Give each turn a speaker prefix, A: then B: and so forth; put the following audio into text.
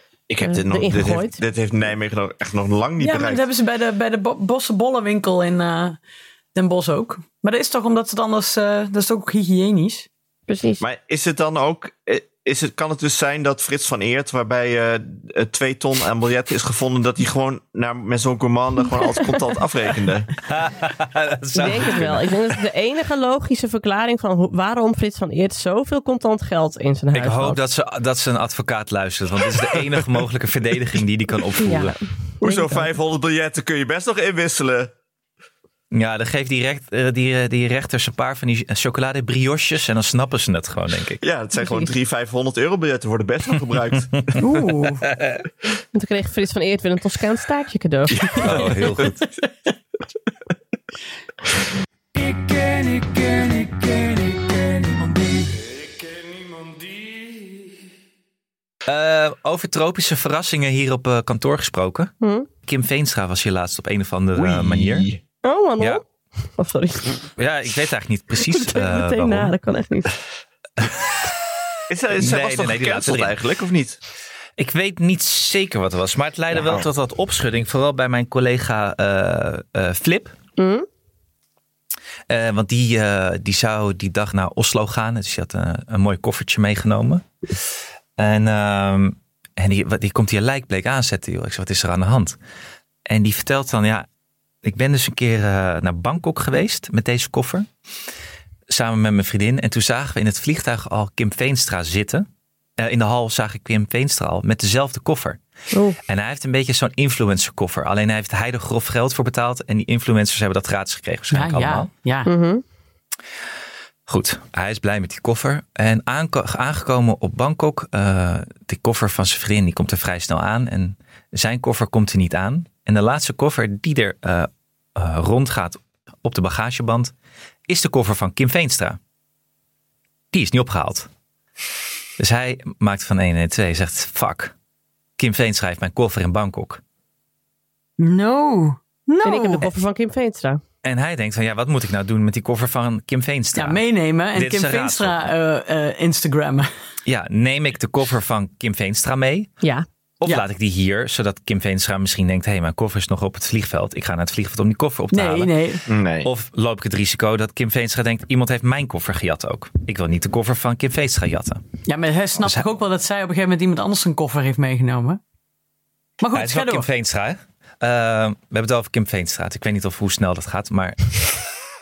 A: Ik heb
B: eh,
A: dit nog.
B: erin
A: Dit heeft,
B: gegooid.
A: dit heeft Nijmegen nog- echt nog lang niet
C: ja, maar dat
A: bereikt.
C: hebben ze bij de, bij de bo- Bossenbollenwinkel in eh, Den Bosch ook. Maar dat is toch omdat het anders... eh, dat is toch ook hygiënisch?
B: Precies.
A: Maar is het dan ook. eh, Is het, kan het dus zijn dat Frits van Eert, waarbij eh, eh, twee ton aan biljetten is gevonden, dat hij gewoon naar, met zo'n commande gewoon als contant afrekende?
D: Dat
B: Ik
D: zou-
B: denk het wel. Ik denk dat het de enige logische verklaring van hoe- waarom Frits van Eert zoveel contant geld in zijn
D: Ik
B: huis
D: hoop
B: had.
D: dat ze, dat ze een advocaat luistert. Want dit is de enige mogelijke verdediging die die kan opvoeren.
B: Ja.
D: Ja,
A: Hoezo
B: Denk ik ook.
A: 500 biljetten kun je best nog inwisselen?
D: dan geeft die, recht, eh, die, eh, die rechters een paar van die eh, chocoladebrioches. En dan snappen ze het gewoon, denk ik.
A: Ja, het zijn gewoon
B: Precies.
A: drie 500 euro biljetten worden best wel gebruikt.
C: Oeh.
B: En toen kreeg Frits van Eert weer een Toscaans staartje cadeau.
D: Oh, heel goed.
E: Ik ken, ik ken, ik ken, ik ken niemand die. Ik ken niemand die.
D: Eh, over tropische verrassingen hier op eh, kantoor gesproken.
B: Hm?
D: Kim Veenstra was hier laatst op een of andere
A: Oei.
D: eh, manier.
B: Oh, man.
D: Ja.
B: Oh, sorry.
D: ja, ik weet eigenlijk niet
B: Ik
D: precies
B: denk
D: eh,
B: meteen
D: waarom.
B: na, dat kan echt niet.
A: Is hij,
D: Nee,
A: zij
D: nee,
A: was toch
D: nee, die laten
A: gecanceld
D: erin.
A: eigenlijk, of niet?
D: Ik weet niet zeker wat het was, maar het leidde
A: Ja.
D: wel tot wat opschudding. Vooral bij mijn collega eh, eh, Flip.
B: Hm?
D: Eh, want die, eh, die zou die dag naar Oslo gaan. Dus die had eh, een mooi koffertje meegenomen. En, ehm, en die, wat- die komt hier lijkbleek aanzetten. Joh. Ik zei, wat is er aan de hand? En die vertelt dan, ja, ik ben dus een keer eh, naar Bangkok geweest met deze koffer. Samen met mijn vriendin. En toen zagen we in het vliegtuig al Kim Veenstra zitten. Eh, in de hal zag ik Kim Veenstra al met dezelfde koffer.
B: Oh.
D: En hij heeft een beetje zo'n influencer koffer. Alleen hij heeft hij er grof geld voor betaald. En die influencers hebben dat gratis gekregen
C: Ah, Ja,
D: waarschijnlijk allemaal.
C: ja, ja.
B: Mhm.
D: Goed, hij is blij met die koffer. En aanko- aangekomen op Bangkok, eh die koffer van zijn vriend, die komt er vrij snel aan. En zijn koffer komt er niet aan. En de laatste koffer die er eh, eh, rondgaat op de bagageband, is de koffer van Kim Veenstra. Die is niet opgehaald. Dus hij maakt van 1 en 2, Hij zegt fuck. Kim Veenstra heeft mijn koffer in Bangkok.
C: No. No.
B: En ik
D: Oh.
B: heb de koffer van Kim Veenstra.
D: En hij denkt van ja, wat moet ik nou doen met die koffer van Kim Veenstra?
C: ja, meenemen en
D: Dit is
C: Kim
D: een raadsel.
C: Veenstra eh, eh, Instagrammen.
D: ja, neem ik de koffer van Kim Veenstra mee?
B: Ja.
D: Of
C: Ja.
D: laat ik die hier, zodat Kim Veenstra misschien denkt... hé, hey, mijn koffer is nog op het vliegveld. Ik ga naar het vliegveld om die koffer op te
C: Nee,
D: halen.
C: nee.
A: Nee.
D: Of loop ik het risico dat Kim Veenstra denkt... iemand heeft mijn koffer gejat ook. Ik wil niet de koffer van Kim Veenstra jatten.
C: Ja, maar hij snapt
D: Dus hij-
C: toch ook wel dat zij op een gegeven moment iemand anders zijn koffer heeft meegenomen. Maar
D: Maar
C: goed,
D: het is
C: ga
D: wel Kim
C: door.
D: Veenstra, hè? Eh, we hebben het over Kim Veenstra. Ik weet niet of hoe snel dat gaat, maar...